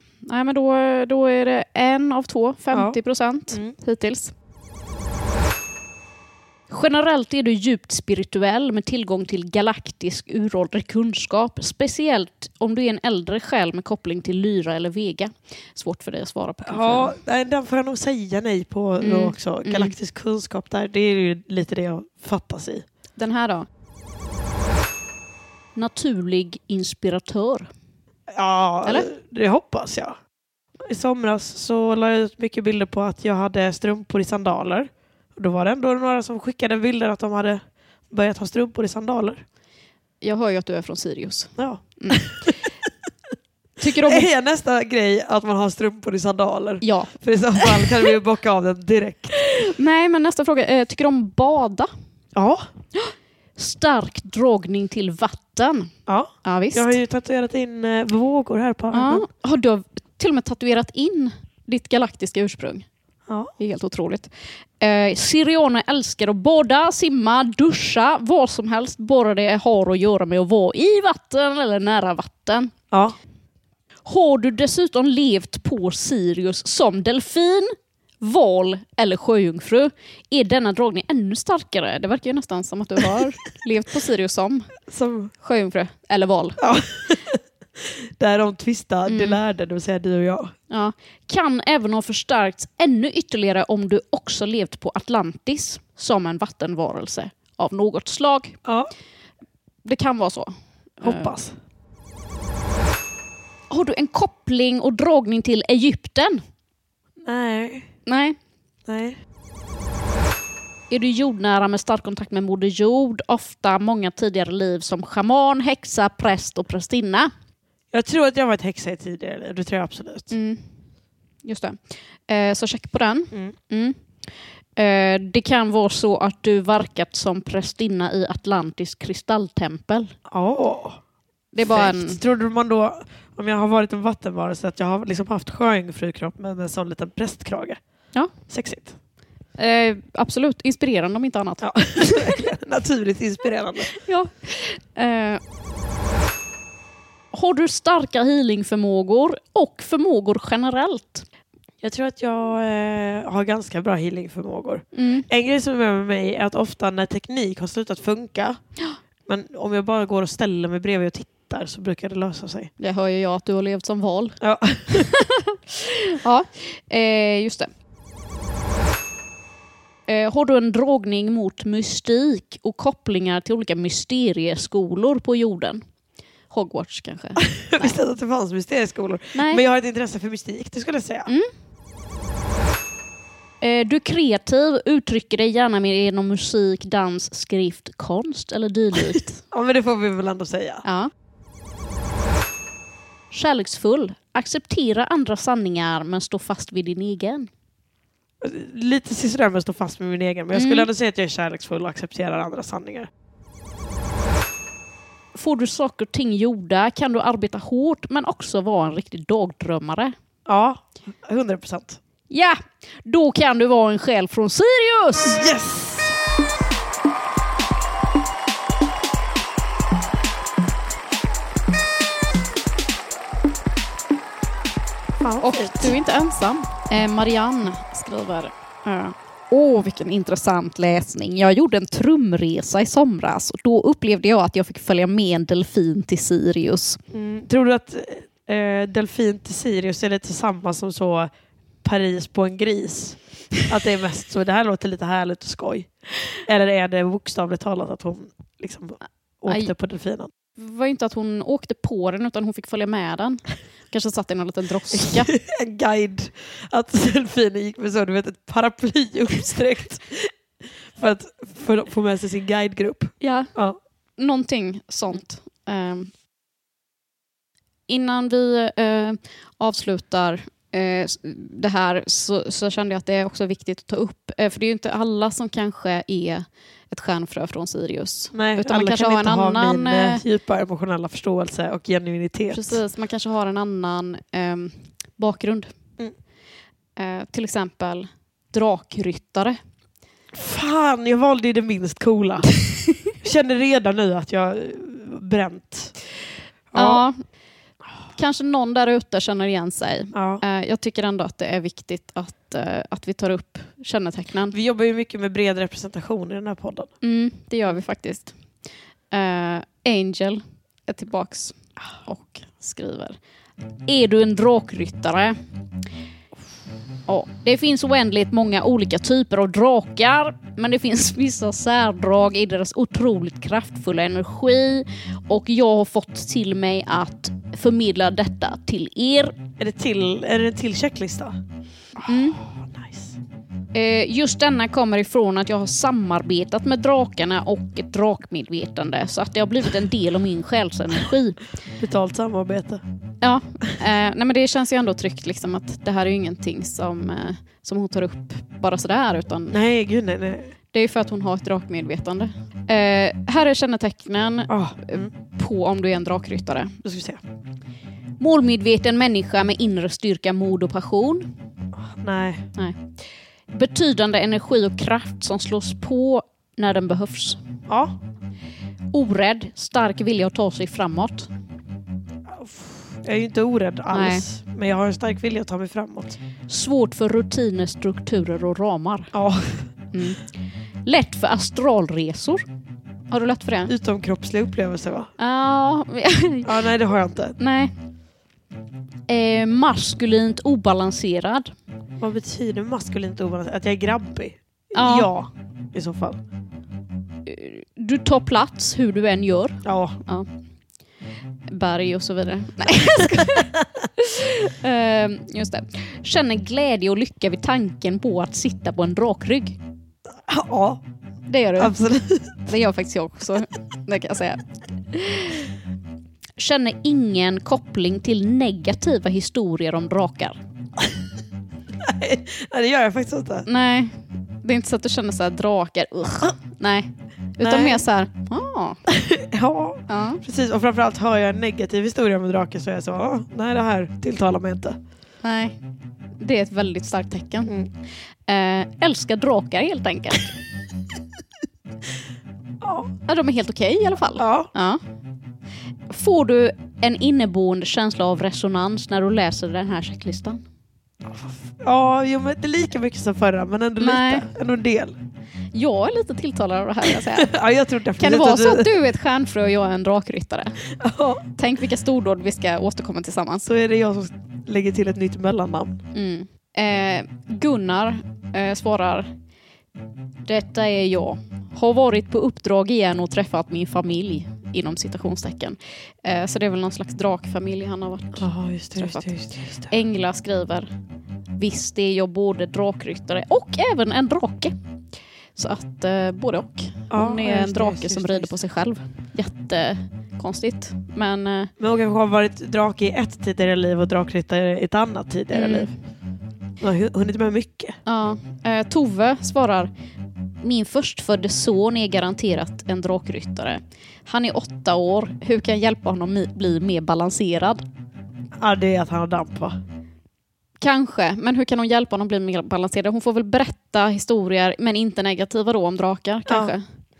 Nej, men då, då är det en av två, 50 procent Mm. hittills. Generellt är du djupt spirituell med tillgång till galaktisk uråldrig kunskap. Speciellt om du är en äldre själ med koppling till Lyra eller Vega. Svårt för dig att svara på. kanske. Ja, nej, den får jag nog säga nej på Mm. då också. Galaktisk kunskap där, det är ju lite det jag fattas i. Den här då? Naturlig inspiratör. Ja, Eller? det hoppas jag. I somras så la jag ut mycket bilder på att jag hade strumpor i sandaler. Och Då var det ändå några som skickade bilder att de hade börjat ha strumpor i sandaler. Jag hör ju att du är från Sirius. Ja. Tycker du om... Är nästa grej att man har strumpor i sandaler? Ja. För i så fall kan vi ju bocka av den direkt. Nej, men nästa fråga. Eh, Tycker du om bada? Ja, Stark dragning till vatten. ja. Ja, visst. jag har ju Mm. tatuerat in eh, vågor här på armen. ja. Har du till och med tatuerat in ditt galaktiska ursprung? Ja. Det är helt otroligt. Eh, Syrianer älskar att bada, simma, duscha, vad som helst. Bara det har att göra med att vara i vatten eller nära vatten. Ja. Har du dessutom levt på Sirius som delfin, val eller sjöjungfru är denna dragning ännu starkare. Det verkar ju nästan som att du har levt på Sirius som Som sjöjungfru eller val. där de tvistar, det lärde, det vill säga du och jag. Ja. Kan även ha förstärkts ännu ytterligare om du också levt på Atlantis som en vattenvarelse av något slag. Ja, Det kan vara så. Eh. hoppas. Har du en koppling och dragning till Egypten? Nej, Nej. nej. Är du jordnära med stark kontakt med Moder Jord, ofta många tidigare liv som schaman, häxa, präst och prästinna? Jag tror att jag varit häxa i tidigare liv, det tror jag absolut. Mm. Just det. Eh, så check på den. Mm. Mm. Eh, det kan vara så att du verkat som prästinna i Atlantis kristalltempel. Ja. Det är bara en... Fräckt. Trodde man då, om jag har varit en vattenvarelse, att jag har liksom haft sjöjungfrukropp men med en sån liten prästkrage? Ja. Sexigt. Eh, absolut, inspirerande om inte annat. Ja. Naturligt inspirerande. Ja. Eh. Har du starka healingförmågor och förmågor generellt? Jag tror att jag eh, har ganska bra healingförmågor. Mm. En grej som är med mig är att ofta när teknik har slutat funka, men om jag bara går och ställer mig bredvid och tittar så brukar det lösa sig. Det hör ju jag att du har levt som val. Ja. Ja, eh, just det. Eh, har du en dragning mot mystik och kopplingar till olika mysterieskolor på jorden? Hogwarts kanske? Jag visste inte att det fanns mysterieskolor. Nej. Mm. Men jag har ett intresse för mystik, det skulle jag säga. Eh, du är kreativ, uttrycker dig gärna mer genom musik, dans, skrift, konst eller dylikt. Ja, men det får vi väl ändå säga. ja. Kärleksfull, acceptera andra sanningar men stå fast vid din egen. Lite sisådär med att stå fast med min egen, men jag skulle Mm. ändå säga att jag är kärleksfull och accepterar andra sanningar. Får du saker och ting gjorda kan du arbeta hårt men också vara en riktig dagdrömmare. Ja, 100 procent. Ja, då kan du vara en själ från Sirius! Yes! Fan, vad Och fint. du är inte ensam. Eh, Marianne skriver. eh, Åh, vilken intressant läsning. Jag gjorde en trumresa i somras och då upplevde jag att jag fick följa med en delfin till Sirius. Mm, tror du att eh, delfin till Sirius är lite samma som så Paris på en gris? Att det är mest så, det här låter lite härligt och skoj. Eller är det bokstavligt talat att hon liksom åkte Aj. på delfinen? Det var ju inte att hon åkte på den utan hon fick följa med den. Kanske satt i någon liten droska. En guide. Att delfinen gick med så, du vet, ett paraply uppsträckt. För att för, få med sig sin guidegrupp. Ja, Ja. någonting sånt. Ehm. innan vi eh, avslutar eh, s- det här så, så kände jag att det är också viktigt att ta upp. Eh, för det är ju inte alla som kanske är ett stjärnfrö från Sirius. Nej, Utan man alla kanske kan har inte en ha annan, min eh, eh, djupa emotionella förståelse och genuinitet. Precis, man kanske har en annan ehm, bakgrund. Mm. Eh, till exempel drakryttare. Fan, jag valde ju det minst coola. Jag känner redan nu att jag eh, bränt. Ja. Kanske någon där ute känner igen sig. ja. Eh, jag tycker ändå att det är viktigt att, eh, att vi tar upp kännetecknen. Vi jobbar ju mycket med bred representation i den här podden. Mm, det gör vi faktiskt. Eh, Angel är tillbaks och skriver. Är du en drakryttare? Ja, det finns oändligt många olika typer av drakar, men det finns vissa särdrag i deras otroligt kraftfulla energi och jag har fått till mig att förmedla detta till er. Är det, till, är det en till checklista? Mm. Oh, nice. Eh, Just denna kommer ifrån att jag har samarbetat med drakarna och ett drakmedvetande så att det har blivit en del av min själsenergi. Betalt samarbete. Ja, eh, nej men det känns ju ändå tryggt liksom att det här är ju ingenting som, eh, som hon tar upp bara sådär utan Nej, gud nej. nej. det är ju för att hon har ett drakmedvetande. Eh, här är kännetecknen Ah, mm. på om du är en drakryttare. Då ska vi se. Målmedveten människa med inre styrka, mod och passion. Nej. Betydande energi och kraft som slås på när den behövs. Ja. Orädd, stark vilja att ta sig framåt. Jag är ju inte orädd alls. Men jag har en stark vilja att ta mig framåt. Svårt för rutiner, strukturer och ramar. Ja. Mm. Lätt för astralresor. Har du lätt för det? Utomkroppsliga upplevelser va? Ja, Ja, nej det har jag inte. nej. Eh, maskulint obalanserad. Vad betyder maskulint obalans? Att jag är grabbig? Ja. ja. I så fall. Du tar plats hur du än gör. Ja, Mm. Berg och så vidare. Nej, jag skojar. eh, Just det. Känner glädje och lycka vid tanken på att sitta på en drakrygg. ja Det gör du. absolut. Det gör faktiskt jag också, det kan jag säga. Känner ingen koppling till negativa historier om drakar. Nej, det gör jag faktiskt inte. Nej, det är inte så att du känner så här drakar, usch. Nej, utan Nej. mer så här, ah, Ja, ja. precis. Och framförallt hör jag en negativ historia med draken så är jag så, "Ah, nej det här tilltalar mig inte. Nej. Det är ett väldigt starkt tecken. Mm. Eh, älskar drakar helt enkelt. Ja. Ja, de är helt okej i alla fall. Ja, Ja. Får du en inneboende känsla av resonans när du läser den här checklistan? ja jo, men inte lika mycket som förra men ändå Nej. lite. Ändå en del. Jag är lite tilltalad av det här. Jag säger. Ja, jag tror Kan definitivt det vara så du- att du är ett stjärnfrö och jag är en drakryttare? Ja, Tänk vilka stordåd vi ska återkomma tillsammans. så är det jag som lägger till ett nytt mellannamn. Mm. Eh, Gunnar eh, svarar Detta är jag. Har varit på uppdrag igen och träffat min familj inom citationstecken. Eh, så det är väl någon slags drakfamilj han har varit. Ja, just det, just det, just det. Engla skriver Visst är jag både drakryttare och även en drake. Så att eh, både och. Hon är en drake som rider på sig själv. Jättekonstigt. Men eh, Men hon kanske har varit drake i ett tidigare liv och drakryttare i ett annat tidigare Mm. liv. Hon har hunnit med mycket. ja. Eh, Tove svarar Min förstfödde son är garanterat en drakryttare. Han är åtta år. Hur kan jag hjälpa honom mi- bli mer balanserad? Ja, det är att han har damp va? Kanske, men hur kan hon hjälpa honom bli mer balanserad? Hon får väl berätta historier, men inte negativa då om drakar kanske.